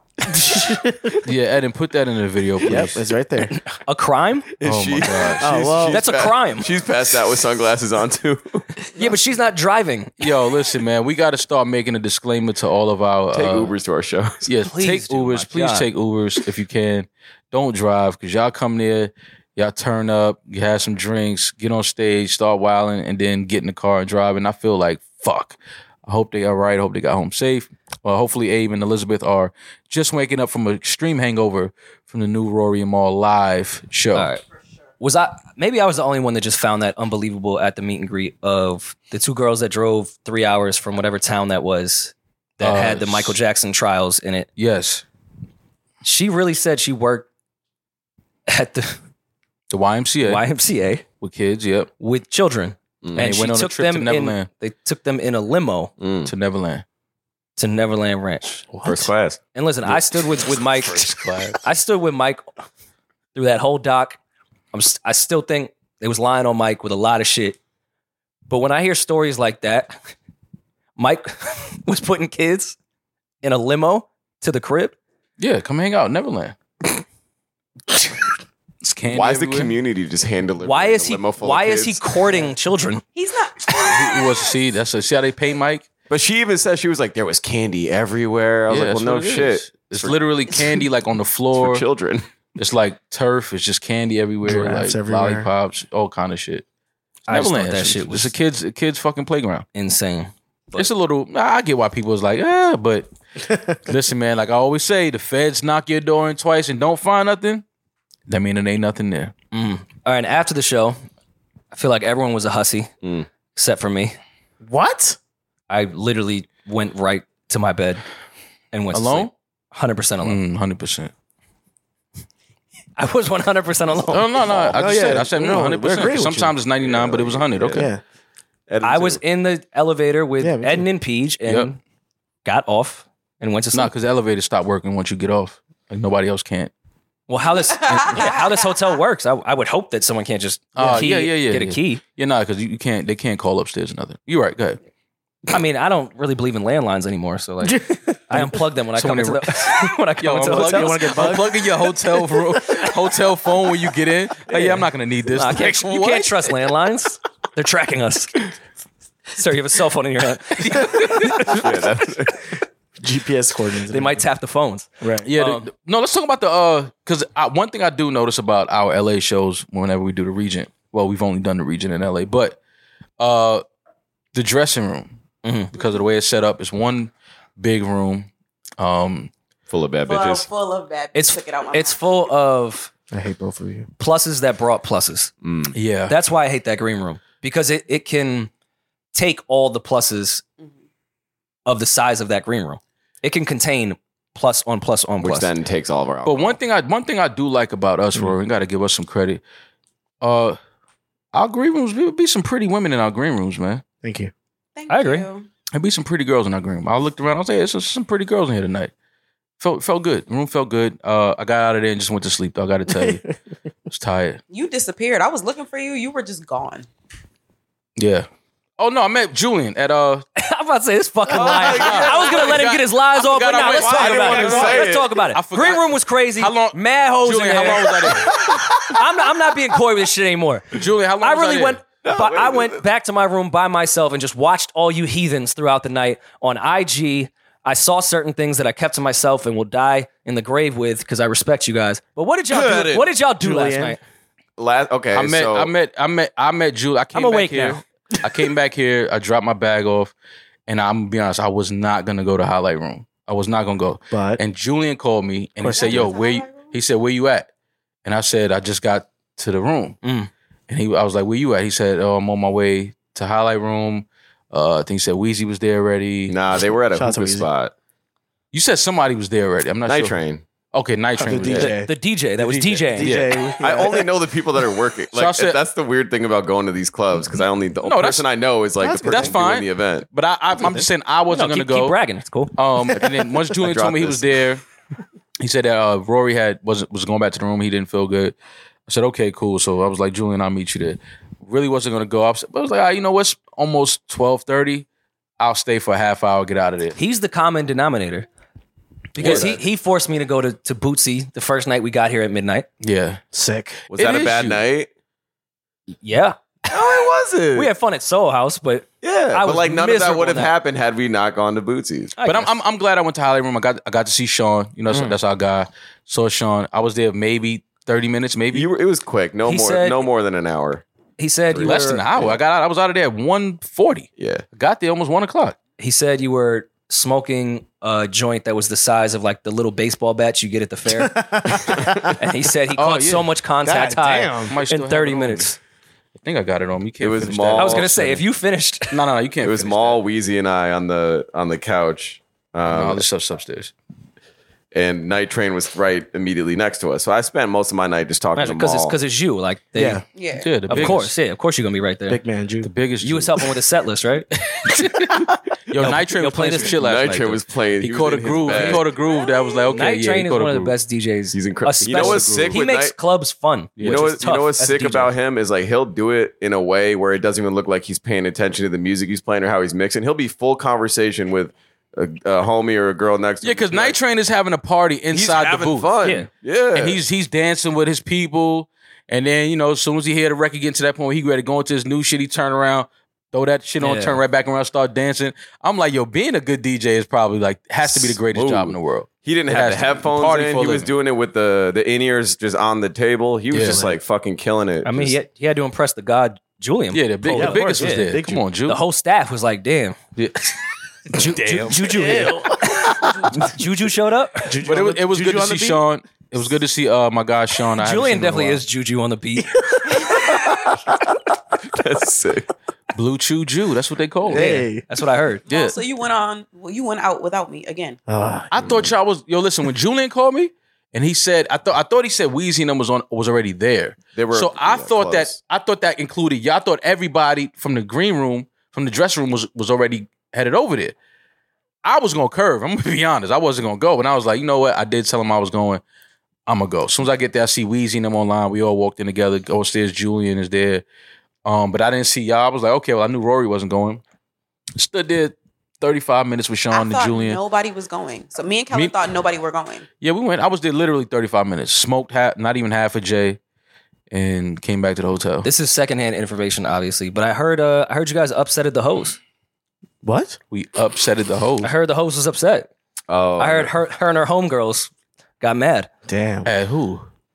Yeah, Eden, put that in the video, please. Yep, it's right there. A crime? Oh my God. Oh, well. That's a pa- crime. She's passed out with sunglasses on too. Yeah, but she's not driving. Yo, listen, man, we got to start making a disclaimer to all of our Take uh, Ubers to our shows. Yes, Please take do, my Ubers. Please God. take Ubers if you can. Don't drive because y'all come there, y'all turn up, you have some drinks, get on stage, start wilding, and then get in the car and drive. And I feel like fuck. I hope they all right. I hope they got home safe. Well, hopefully Abe and Elizabeth are just waking up from an extreme hangover from the new Rory and Maul live show. All right. Was I maybe I was the only one that just found that unbelievable at the meet and greet of the two girls that drove three hours from whatever town that was that Uh, had the Michael s- Jackson trials in it. Yes, She really said she worked at the the YMCA YMCA with kids. Yep, with children. And, Mm. they she went on a took trip to them in, Neverland. they took them in a limo Mm. to Neverland. to Neverland Ranch. First class. And listen, I stood with, with Mike. class. I stood with Mike through that whole doc. I'm st- I still think they was lying on Mike with a lot of shit. But when I hear stories like that, Mike was putting kids in a limo to the crib. Yeah, come hang out Neverland. It's candy Why is the everywhere. community just handling? Why is he? Why is he courting children? He's not. He was see that's see how they pay Mike. But she even said she was like, there was candy everywhere. I was Yeah, like, that's well, no what it is. shit. It's for- literally candy like on the It's floor. for children. It's like turf. It's just candy everywhere, Giraffes like everywhere. lollipops, all kind of shit. I just thought Neverland, that it's- shit was it's a kids a kids fucking playground. insane. But- it's a little. I get why people is like, ah, but listen, man. Like I always say, the feds knock your door in twice and don't find nothing. That mean it ain't nothing there. All right, and after the show, I feel like everyone was a hussy Mm. except for me. What? I literally went right to my bed and went Alone, Mm. Hundred percent alone. hundred percent. I was one hundred percent alone. No, no, no. I Oh, just yeah. said, I said No, no, we hundred agree percent. with Sometimes it's ninety nine, but it was hundred. Okay. Yeah. Edmonton. I was in the elevator with Yeah, me too. Eden and Peach and Yep. got off and went to It's not sleep. because the elevator stopped working once you get off. Like nobody else can't. well, how this yeah, how this hotel works? I, I would hope that someone can't just Oh, key- yeah, yeah, yeah, get a yeah. key. Yeah, nah, because you, you can't. They can't call upstairs and nothing. You're right. Go ahead. I mean, I don't really believe in landlines anymore, so like I unplug them when I So come when into the, when I come into unplug- hotels. you unplug your hotel room, hotel phone when you get in. Like, yeah, I'm not gonna need this. Nah, Uh, I Like, can't, you what? can't trust landlines. They're tracking us. Sir, you have a cell phone in your hand. Yeah, that's- GPS coordinates. They might tap the phones. Right. Yeah. Um, the- no, let's talk about the uh, because one thing I do notice about our LA shows whenever we do the Regent. Well, we've only done the Regent in LA, but uh, the dressing room Mhm. because of the way it's set up, it's one big room. Um, full of bad full, bitches. full of bad. It's took it out my it's full of I hate both of you. pluses that brought pluses. Mm. yeah, That's why I hate that green room because it, it can take all the pluses Mhm. Mm-hmm. of the size of that green room. It can contain plus on plus on which plus. then takes all of our. But Alcohol. one thing I one thing I do like about us, Mm-hmm. Rory, we got to give us some credit. Uh, our green rooms, there would be some pretty women in our green rooms, man. Thank you. Thank I agree. you. There'd be some pretty girls in our green room. I looked around, I was like, "There's some pretty girls in here tonight." Felt felt good. The room felt good. Uh, I got out of there and just went to sleep. Though I got to tell you, I was tired. You disappeared. I was looking for you. You were just gone. Yeah. Oh no, I met Julian at uh. I'm about to say this Oh fucking lie. yeah. I was gonna let him get his lies off, but forgot nah, I let's went- talk I didn't about wanna it. say Let's it. talk about I it. forgot. Green room was crazy. How long- Mad hoes in Julian, how long there. was I I'm not, I'm not being coy with this shit anymore. there? Julian, how long? I was really there? went. but I went back to my room by myself and just watched all you heathens throughout the night on IG. I saw certain things that I kept to myself and will die in the grave with because I respect you guys. But what did y'all Good at do? it. What did y'all do last Julian. night? Last, okay, I met, so I met, I met, I met Julie. I came I'm awake back here. now. I came back here. I dropped my bag off, and I'm gonna be honest. I was not gonna go to highlight room. I was not gonna go. But And Julian called me and he course said, you "Yo, did. where?" You, he said, "Where you at?" And I said, "I just got to the room." Mm. And he, I was like, "Where you at?" He said, "Oh, I'm on my way to highlight room." Uh, I think he said Wheezy was there already. Nah, they were at a Shout out to hookah Weezy. spot. You said somebody was there already. I'm not Night sure. train. Okay, Night Train. the was there. DJ. The DJ that was DJing. DJ, I only know the people that are working. So Like I said- that's the weird thing about going to these clubs because I only the No, only that's- person I know is like that's the good. person That's fine. doing the event. But I, I, I'm just saying I wasn't No, gonna keep, go. keep bragging. It's cool. Um, and then once Julian told dropped me he this. was there, he said that uh, Rory had was was going back to the room. He didn't feel good. I said, okay, cool. So I was like, Julian, I'll meet you there. Really wasn't gonna go. I was, I was like, ah, you know what's almost twelve thirty. I'll stay for a half hour. Get out of there. He's the common denominator because he, he forced me to go to, to Bootsy the first night we got here at midnight. Yeah. sick. Was It that a is bad you. night? Yeah, No, it wasn't. we had fun at Soul House, but yeah, I but was like none of that miserable would have that- happened had we not gone to Bootsy's. I but I'm, guess. I'm I'm glad I went to Holly Room. I got I got to see Sean. You know, so Mm. that's our guy. Saw Sean. I was there maybe thirty minutes, maybe You were, it was quick. No He more. said- no more than an hour. he said you less were, than an hour. I got out. I was out of there at one forty. Yeah. Got there almost one o'clock. he said you were smoking a joint that was the size of like the little baseball bats you get at the fair. and he said he caught yeah. so much contact God high damn. I might still in have 30 it on minutes. me. I think I got it on. me. You can't. Um, It was finish mall- That. I was going to Oh, say, if you finished, No, no, no. You can't. It was finish Maul, Wheezy, and I on the on the couch. that. No, Um, this stuff's upstairs. and Night Train was right immediately next to us. So I spent most of my night just talking to because it's, Maul. cause it's you. Like, they, Yeah. Yeah. Yeah, the of biggest, course. Yeah, of course you're going to be right there. Big man, Jew. the biggest. you was helping with the set list, right? Yo, Night Train yo, was play playing this- some shit last Night night. Train though. was playing. He, was caught a in his groove. He bag. caught a groove that was like okay. Night yeah, Train he is caught a one of the groove. best DJs. He's incredible. You know especially- what's sick He with makes Night- clubs fun. You know, which what, is you know tough what's as a sick DJ. about him is like he'll do it in a way where it doesn't even look like he's paying attention to the music he's playing or how he's mixing. He'll be full conversation with a, a homie or a girl next to Yeah, him. because Be Night like, Train is having a party he's inside the having booth, fun. Yeah. Yeah. and he's he's dancing with his people. And then you know, as soon as he hear the record getting to that point, where he ready to go into his new shit. He turn around, throw that shit on, Yeah. turn right back around, start dancing. I'm like, yo, being a good DJ is probably like has to be the greatest Smooth. job in the world. he didn't It have has the to be. headphones Party in. for a He was living. doing it with the the in ears just on the table. He was Yeah. just like fucking killing it. I mean, Just- he had, he had to impress the god Julian. Yeah, the, big, Oh, the of biggest course, was yeah. there. Big Come on, Juke. The whole staff was like, damn. Yeah. Ju- Ju- Juju here. Juju showed up. But it was, it was good to see Sean. It was good to see uh, my guy Sean. I haven't seen Julian him in a definitely while. is Juju on the beat. that's sick. Blue Chew Jew. That's what they call it. Hey. That's what I heard. Yeah. Oh, so you went on. Well, you went out without me again. Ah, I thought y'all was yo. Listen, when Julian called me and he said, I thought I thought he said Weezy and them was on was already there. They were so I yeah, thought that close. I thought that included y'all. I thought everybody from the green room from the dressing room was was already headed over there. I was gonna curve. I'm gonna be honest. I wasn't gonna go, and I was like, you know what? I did tell him I was going. I'm gonna go. As soon as I get there, I see Weezy and them online. We all walked in together. Go upstairs. Julian is there. Um, but I didn't see y'all. I was like, okay, well, I knew Rory wasn't going. Stood there 35 minutes with I Sean and thought Julian. nobody was going. So me and Kelly Me- thought nobody were going. Yeah, we went. I was there literally 35 minutes. Smoked half, not even half a J, and came back to the hotel. This is secondhand information, obviously, but I heard uh, I heard you guys upset at the host. what? we upsetted the whole. I heard the host was upset. Oh, I heard her, her and her homegirls got mad. Damn. At who?